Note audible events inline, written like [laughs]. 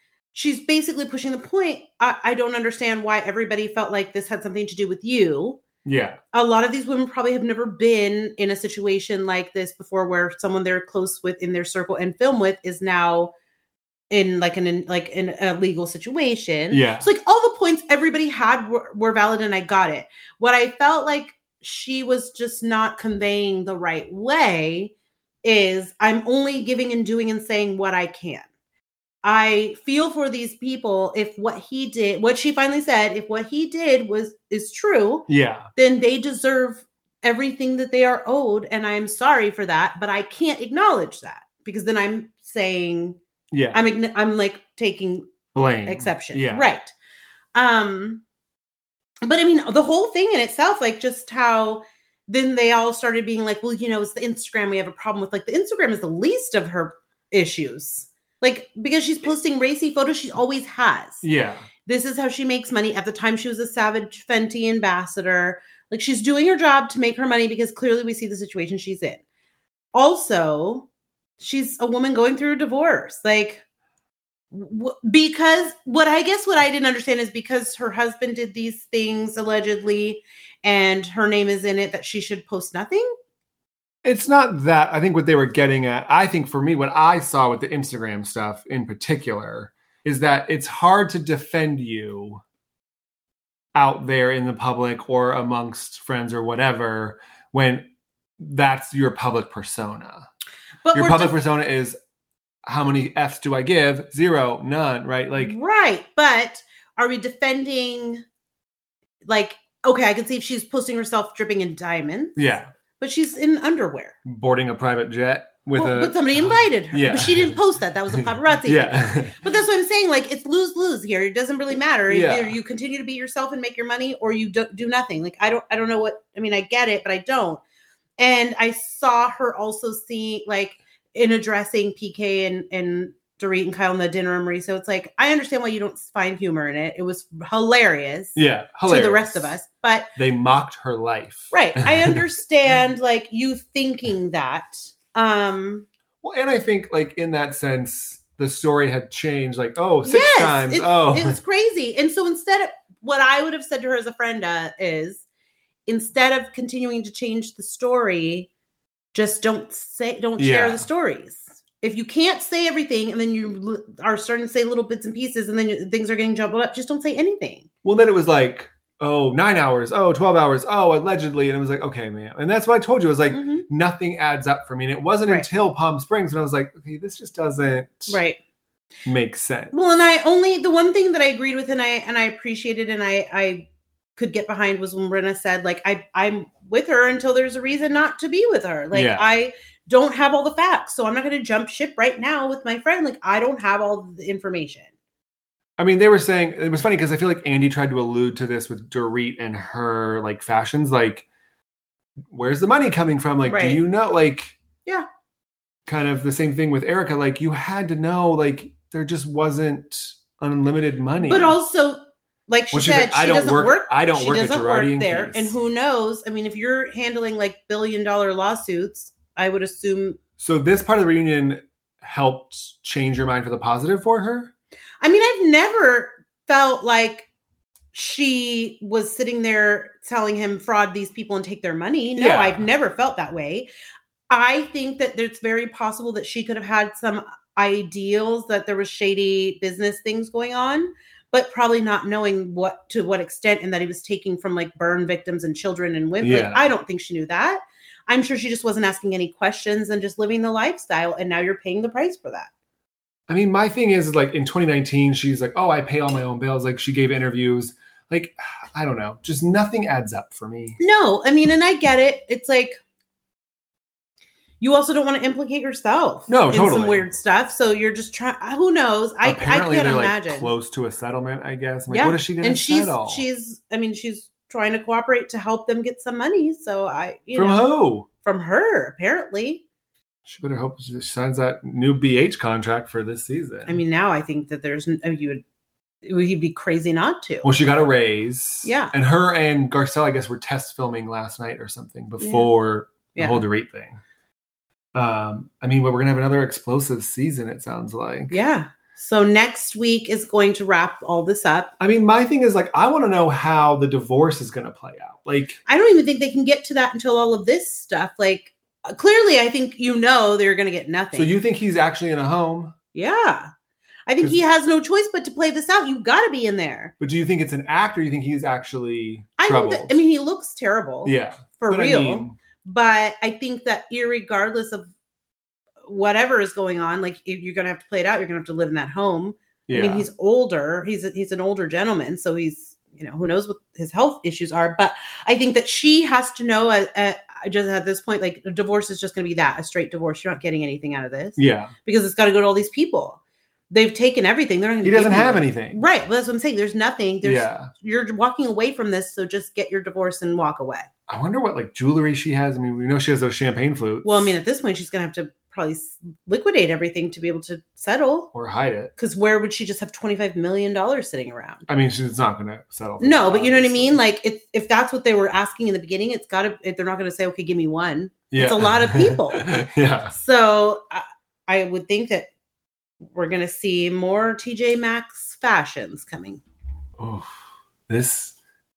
she's basically pushing the point. I, I don't understand why everybody felt like this had something to do with you yeah. a lot of these women probably have never been in a situation like this before where someone they're close with in their circle and film with is now in like an in, like in a legal situation Yeah. so like all the points everybody had were, were valid and i got it what i felt like she was just not conveying the right way is i'm only giving and doing and saying what i can i feel for these people if what he did what she finally said if what he did was is true Yeah. then they deserve everything that they are owed. And I'm sorry for that, but I can't acknowledge that because then I'm saying Yeah. I'm ign- I'm like taking Blame. exception. Yeah. Right. Um but I mean the whole thing in itself, like just how then they all started being like, well, you know, it's the Instagram we have a problem with. Like the Instagram is the least of her issues. Like because she's posting racy photos, she always has Yeah. this is how she makes money. At the time, she was a Savage Fenty ambassador. Like she's doing her job to make her money because clearly we see the situation she's in. Also, she's a woman going through a divorce. Like, w- because what I guess what I didn't understand is because her husband did these things allegedly and her name is in it, that she should post nothing. It's not that. I think what they were getting at, I think for me, what I saw with the Instagram stuff in particular is that it's hard to defend you out there in the public or amongst friends or whatever when that's your public persona. But your we're public just- persona is how many F's do I give? Zero, none, right? Like, right but are we defending like okay i can see if she's posting herself dripping in diamonds yeah, but she's in underwear boarding a private jet with Well, a. but somebody invited her yeah. but she didn't post that that [laughs] was a paparazzi Yeah. but that's what i'm saying like it's lose-lose here it doesn't really matter Either Yeah. you continue to be yourself and make your money or you do, do nothing like i don't i don't know what i mean i get it but i don't and i saw her also seeing like in addressing pk and and Dorit and Kyle in the dinner room, so it's like I understand why you don't find humor in it. It was hilarious, [laughs] yeah. to hilarious. the rest of us, but They mocked her life. [laughs] Right. I understand like you thinking that. Um Well, and I think like in that sense, the story had changed. Like, oh, six Yes, times. it's- oh, it was crazy. And so instead of what I would have said to her as a friend uh, is instead of continuing to change the story, just don't say don't share Yeah. the stories. If you can't say everything and then you l- are starting to say little bits and pieces and then you, things are getting jumbled up, just don't say anything. [laughs] well, then it was like, oh, nine hours. Oh, 12 hours. Oh, allegedly. And it was like, okay, man. And that's what I told you. It was like, Mhm. nothing adds up for me. And it wasn't Right. until Palm Springs when I was like, okay, this just doesn't Right. make sense. Well, and I only the one thing that I agreed with and I and I appreciated and I I could get behind was when Brenna said like I I'm with her until there's a reason not to be with her. Like Yeah. I don't have all the facts, so I'm not going to jump ship right now with my friend. Like I don't have all the information. I mean, they were saying it was funny because I feel like Andy tried to allude to this with Dorit and her like fashions. Like, where's the money coming from? Like, do Right. you know? Like, Yeah. kind of the same thing with Erica. Like, you had to know. Like, there just wasn't unlimited money. But also Like she Well, she's said, like, I she don't doesn't work- work. I don't she work at doesn't Girardi work and there, Case. and who knows? I mean, if you're handling like billion dollar lawsuits, I would assume. So this part of the reunion helped change your mind for the positive for her. I mean, I've never felt like she was sitting there telling him fraud these people and take their money. No, Yeah. I've never felt that way. I think that it's very possible that she could have had some ideals that there was shady business things going on, but probably not knowing what to what extent and that he was taking from like burn victims and children and women. Like, Yeah. I don't think she knew that. I'm sure she just wasn't asking any questions and just living the lifestyle. And now you're paying the price for that. I mean, my thing is, is like in 2019, she's like, "Oh, I pay all my own bills." Like she gave interviews. Like [sighs] I don't know, just nothing adds up for me. No, I mean, and I get it. It's like you also don't want to implicate yourself. No, in totally. some weird stuff. So you're just trying. Who knows? I Apparently, I they're can't imagine. like close to a settlement. I guess. I'm like, Yeah, what is she going and to she's settle she's. I mean, she's trying to cooperate to help them get some money. So I, you from know, who? from her apparently. She better hope she signs that new BH contract for this season. I mean, now I think that there's n- uh, you would it would- he'd be crazy not to. Well, she got a raise. Yeah. And her and Garcelle, I guess, were test filming last night or something before Yeah. the whole Dorit thing. Um, I mean, we're going to have another explosive season, it sounds like. yeah. So next week is going to wrap all this up. I mean, my thing is like, I want to know how the divorce is going to play out. Like, I don't even think they can get to that until all of this stuff. Like uh, clearly, I think you know they're going to get nothing. so you think he's actually in a home, yeah. I think he has no choice but to play this out. You got to be in there. but do you think it's an act or you think he's actually I think troubled? that, I mean, he looks terrible. yeah. for But I real. mean, but I think that irregardless of whatever is going on, like if you're going to have to play it out, you're going to have to live in that home. yeah. I mean, he's older. He's a, he's an older gentleman, so he's you know who knows what his health issues are. But I think that she has to know at, at just at this point, like a divorce is just going to be that a straight divorce. You're not getting anything out of this yeah. because it's got to go to all these people. They've taken everything. They're not. gonna He give doesn't you- have anything. Right. Well, that's what I'm saying. There's nothing. There's Yeah. you're walking away from this, so just get your divorce and walk away. I wonder what like jewelry she has. I mean, we know she has those champagne flutes. Well, I mean, at this point, she's going to have to probably s- liquidate everything to be able to settle. or hide it. Because where would she just have twenty five million dollars sitting around? I mean, she's not going to settle. for No, that, but you know what I obviously. mean. Like, if if that's what they were asking in the beginning, it's got to. They're not going to say, "Okay, give me one." yeah. a lot of people. [laughs] yeah. So I, I would think that we're going to see more TJ Maxx fashions coming. Oof. This.